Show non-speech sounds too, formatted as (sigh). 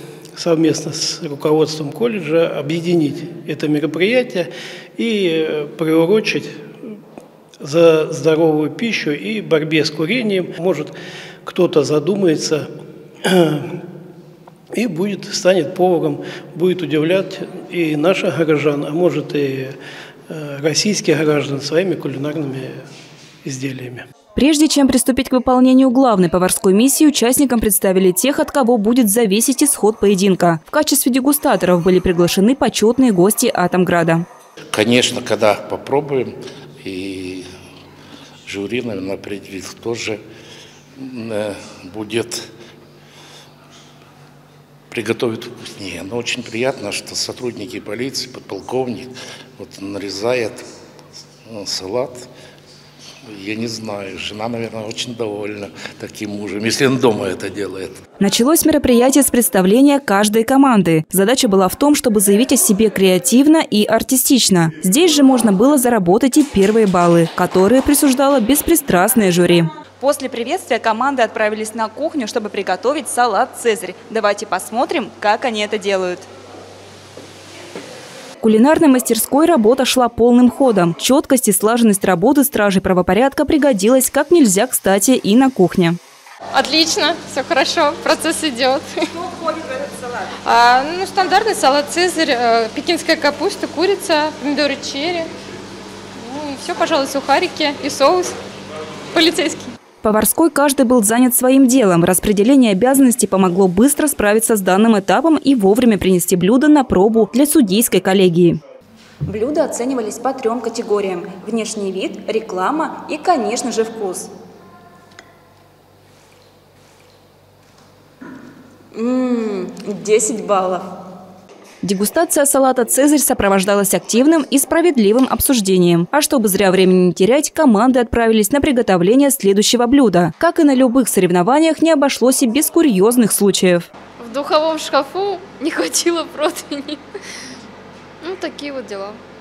совместно с руководством колледжа объединить это мероприятие и э, приурочить за здоровую пищу и борьбе с курением. Может, кто-то задумается (clears throat) и будет, станет поваром, будет удивлять и наших горожан, а может и э, российских граждан своими кулинарными изделиями. Прежде чем приступить к выполнению главной поварской миссии, участникам представили тех, от кого будет зависеть исход поединка. В качестве дегустаторов были приглашены почетные гости Атомграда. Конечно, когда попробуем, и жюри, наверное, определит, кто же э, будет приготовит вкуснее. Но очень приятно, что сотрудники полиции, подполковник, вот нарезает э, салат. Я не знаю, жена, наверное, очень довольна таким мужем, если он дома это делает. Началось мероприятие с представления каждой команды. Задача была в том, чтобы заявить о себе креативно и артистично. Здесь же можно было заработать и первые баллы, которые присуждало беспристрастное жюри. После приветствия команды отправились на кухню, чтобы приготовить салат «Цезарь». Давайте посмотрим, как они это делают. В кулинарной мастерской работа шла полным ходом. Четкость и слаженность работы стражей правопорядка пригодилась как нельзя кстати и на кухне. Отлично, все хорошо, процесс идет. Что входит в этот салат? А, ну, стандартный салат «Цезарь», э, пекинская капуста, курица, помидоры черри. Ну и все, пожалуй, сухарики и соус полицейский поварской каждый был занят своим делом. Распределение обязанностей помогло быстро справиться с данным этапом и вовремя принести блюдо на пробу для судейской коллегии. Блюда оценивались по трем категориям – внешний вид, реклама и, конечно же, вкус. Ммм, 10 баллов. Дегустация салата «Цезарь» сопровождалась активным и справедливым обсуждением. А чтобы зря времени не терять, команды отправились на приготовление следующего блюда. Как и на любых соревнованиях, не обошлось и без курьезных случаев. В духовом шкафу не хватило противни. Ну, такие вот дела.